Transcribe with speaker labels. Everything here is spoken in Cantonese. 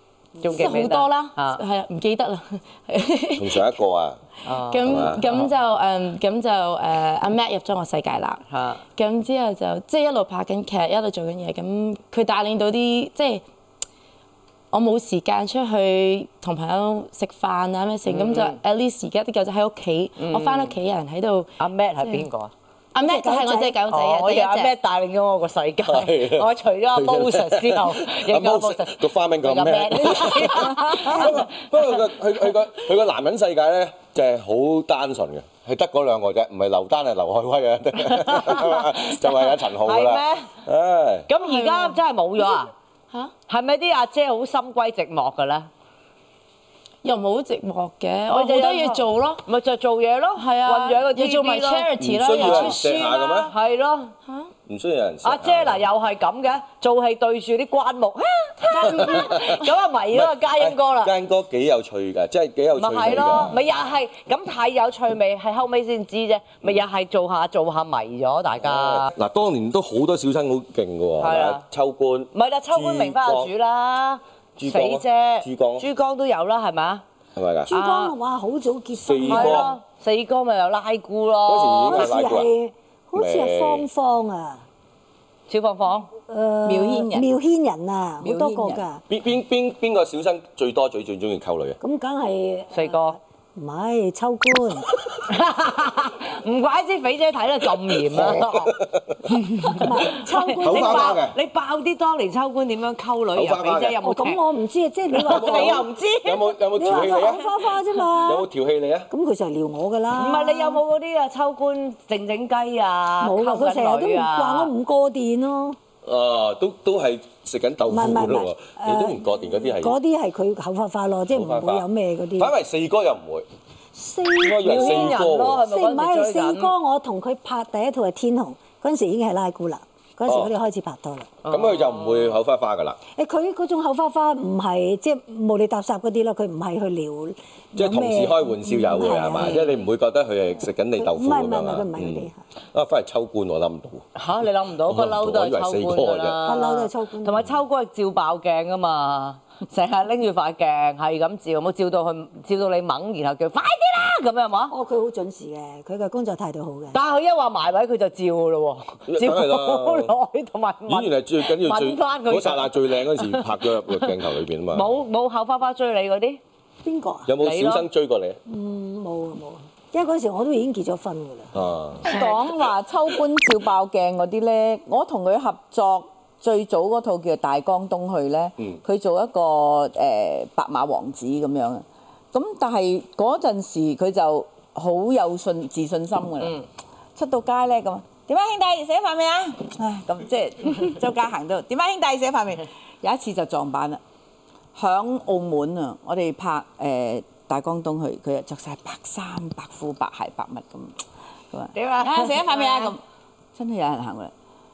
Speaker 1: 仲記
Speaker 2: 即
Speaker 1: 唔記
Speaker 2: 係好
Speaker 1: 得？
Speaker 2: 多啦，
Speaker 1: 啊
Speaker 2: 係啊，唔記 得啦。
Speaker 3: 同上一個啊，
Speaker 2: 咁咁就誒，咁就誒，呃阿 Matt 入咗我世界啦。
Speaker 1: 嚇
Speaker 2: 咁之後就即係一路拍緊劇，一路做緊嘢。咁佢帶領到啲即係我冇時間出去同朋友食飯啊咩成，咁、就 at least 而家啲狗仔喺屋企，我翻屋企有人喺度。
Speaker 1: 阿 Matt 係邊個啊？
Speaker 2: 阿 Mac 就係我只狗仔
Speaker 1: 哦
Speaker 2: 啊，
Speaker 1: 我
Speaker 2: 第一
Speaker 1: 以為阿 Matt
Speaker 2: 隻。
Speaker 1: 帶領咗我個世界。
Speaker 3: 係啊
Speaker 1: 我除咗阿 Moses 之後，亦都
Speaker 3: 阿
Speaker 1: 有
Speaker 3: Moses，
Speaker 1: Moses
Speaker 3: 個花名叫阿 Matt 不過
Speaker 1: 係啊
Speaker 3: 不過 佢佢佢個佢個男人世界咧就係好單純嘅，係得嗰兩個啫，唔係劉丹係劉 海威啊，就係阿陳浩噶啦。唉，
Speaker 1: 咁而家真係冇咗啊！
Speaker 2: 嚇，
Speaker 1: 係咪啲阿姐好心歸寂寞嘅咧？
Speaker 2: 又唔係好寂寞嘅，我
Speaker 1: 我
Speaker 2: 好
Speaker 1: 就
Speaker 2: 多
Speaker 1: 有
Speaker 2: 嘢做咯。
Speaker 1: 咪就做嘢咯，
Speaker 2: 係啊，
Speaker 1: 混咗一個
Speaker 2: 又做埋
Speaker 1: TV 咯
Speaker 2: charity
Speaker 3: 唔
Speaker 2: 咯，
Speaker 3: 需要
Speaker 2: 又
Speaker 3: 啊
Speaker 2: 出
Speaker 3: 錫
Speaker 2: 書
Speaker 3: 下嘅咩
Speaker 2: 啦。
Speaker 1: 係咯，
Speaker 3: 唔需要有人啊錫
Speaker 1: 阿姐嗱又係咁嘅，做戲對住啲關木， 咁啊迷咗阿嘉欣哥啦。
Speaker 3: 間哎哥幾有趣㗎，真係幾有趣
Speaker 1: 咪係
Speaker 3: 味
Speaker 1: 咯，咪
Speaker 3: 㗎。
Speaker 1: 又係咁太有趣味，係後尾先知啫。咪又係做下做下迷咗大家。
Speaker 3: 嗱，當年都好多小生好勁㗎喎，
Speaker 1: 係啊
Speaker 3: 咪秋官，
Speaker 1: 唔係啦，秋官明花有主啦，
Speaker 3: 珠
Speaker 1: 死
Speaker 3: 江啊
Speaker 1: 啫，
Speaker 3: 珠江
Speaker 1: 珠江都有啦，係咪啊？
Speaker 3: 係咪
Speaker 4: 珠
Speaker 3: 㗎？
Speaker 1: 啊
Speaker 4: 江哇，好早結
Speaker 3: 四
Speaker 4: 婚
Speaker 3: 哥
Speaker 4: 啊，
Speaker 1: 係咯，四哥咪有拉姑咯，
Speaker 3: 嗰
Speaker 4: 嗰
Speaker 3: 時已經係
Speaker 4: 時
Speaker 3: 拉過啦。
Speaker 4: 係好似係芳芳啊，
Speaker 1: 小芳芳，
Speaker 4: 誒
Speaker 2: 苗軒仁
Speaker 4: 苗軒人啊，好
Speaker 2: 苗軒
Speaker 4: 多個
Speaker 2: 仁
Speaker 4: 㗎，
Speaker 3: 邊邊邊邊個小生最多最最中意溝女嘅？啊
Speaker 4: 咁梗係
Speaker 1: 四哥，
Speaker 4: 唔係 秋官，唔
Speaker 1: 唔怪之肥姐睇得咁嚴 啦。
Speaker 4: 係秋官
Speaker 3: 口
Speaker 1: 你
Speaker 3: 花花
Speaker 1: 爆
Speaker 3: 嘅
Speaker 1: 你爆啲當年秋官點樣溝女
Speaker 3: 口
Speaker 1: 啊？
Speaker 3: 花花
Speaker 1: 肥
Speaker 3: 嘅
Speaker 1: 姐有
Speaker 4: 哦
Speaker 1: 冇
Speaker 4: 咁
Speaker 1: 劇？
Speaker 4: 我唔知啊，即係你話
Speaker 1: 你又唔知？
Speaker 3: 有冇有冇
Speaker 4: 你話
Speaker 3: 調戲你
Speaker 4: 佢
Speaker 3: 啊
Speaker 4: 眼？花花啫嘛，
Speaker 3: 有冇調戲你啊？
Speaker 4: 咁佢就係撩我㗎啦，
Speaker 1: 唔係你有冇嗰啲啊？秋官靜靜雞啊，
Speaker 4: 冇㗎，佢
Speaker 1: 溝
Speaker 4: 成日
Speaker 1: 緊
Speaker 4: 都
Speaker 1: 女
Speaker 4: 唔話
Speaker 1: 啊
Speaker 4: 我。唔過電咯，
Speaker 3: 啊，都都係食緊豆腐
Speaker 4: 唔係唔係
Speaker 3: 嘅
Speaker 4: 唔係
Speaker 3: 咯喎，你都唔過電嗰啲係
Speaker 4: 嗰啲係佢口花花咯，即係
Speaker 3: 冇
Speaker 4: 唔
Speaker 3: 辦
Speaker 4: 會
Speaker 3: 法
Speaker 4: 有咩嗰
Speaker 3: 反
Speaker 4: 啲。
Speaker 3: 為四哥又唔會，
Speaker 4: 四
Speaker 3: 我以為四
Speaker 1: 表演
Speaker 3: 哥
Speaker 1: 人咯
Speaker 3: 喎，
Speaker 4: 哦四唔係
Speaker 1: 追緊
Speaker 4: 四哥，我同佢拍第一套係《天虹》，嗰陣時已經係拉姑啦，嗰陣時
Speaker 3: 哦
Speaker 4: 我哋開始拍拖啦。
Speaker 3: 咁佢就唔會口花花噶啦，
Speaker 4: 誒佢嗰種口花花唔係即係無理搭霎嗰啲咯，佢唔係去撩，嗯
Speaker 3: 即係同事開玩笑又會係
Speaker 4: 啊
Speaker 3: 嘛，即係你唔會覺得佢係食緊你豆腐
Speaker 4: 唔
Speaker 3: 咁
Speaker 4: 係唔
Speaker 3: 樣
Speaker 4: 係唔係
Speaker 3: 啊
Speaker 4: 佢唔係嗰啲
Speaker 3: 嗯啊，翻嚟秋官我諗唔到，
Speaker 1: 嚇你諗唔到，不嬲都係秋官㗎啦，
Speaker 4: 不嬲都係秋官
Speaker 1: 同埋秋官係照爆鏡㗎啊嘛，成日拎住塊鏡係咁照，有冇照到佢照到你懵，然後叫快啲啦咁樣啊嘛。
Speaker 4: 哦，佢好準時嘅，佢嘅工作態度好嘅。
Speaker 1: 但係佢一話埋位佢就照咯喎，
Speaker 3: 梗係
Speaker 1: 照
Speaker 3: 啦
Speaker 1: 好耐同埋問
Speaker 3: 演員係最緊要最
Speaker 1: 問翻佢
Speaker 3: 嗰剎那最靚嗰陣時拍咗入個鏡頭裏邊啊嘛，
Speaker 1: 冇冇口花花追你嗰啲，
Speaker 4: 邊個啊？
Speaker 3: 有冇
Speaker 1: 你咯
Speaker 3: 小生追過你
Speaker 4: 嗯，冇啊冇啊，因為嗰時我都已經結咗婚㗎啦。
Speaker 3: 啊？
Speaker 5: 講話秋官照爆鏡嗰啲咧，我同佢合作最早嗰套叫《大江東去》咧，佢、做一個誒、呃白馬王子咁樣啊。咁但係嗰陣時佢就好有信自信心㗎啦。出到街咧咁，點啊兄弟食咗飯未啊？唉，咁即係周街行到，點啊兄弟食 咗飯未？有一次就撞板啦，響澳門啊，我哋拍誒、呃大江東去，佢又着晒白衫、白褲、白鞋、白襪咁。佢話
Speaker 6: 點啊
Speaker 5: 食咗飯未 啊？咁真係有人行過嚟，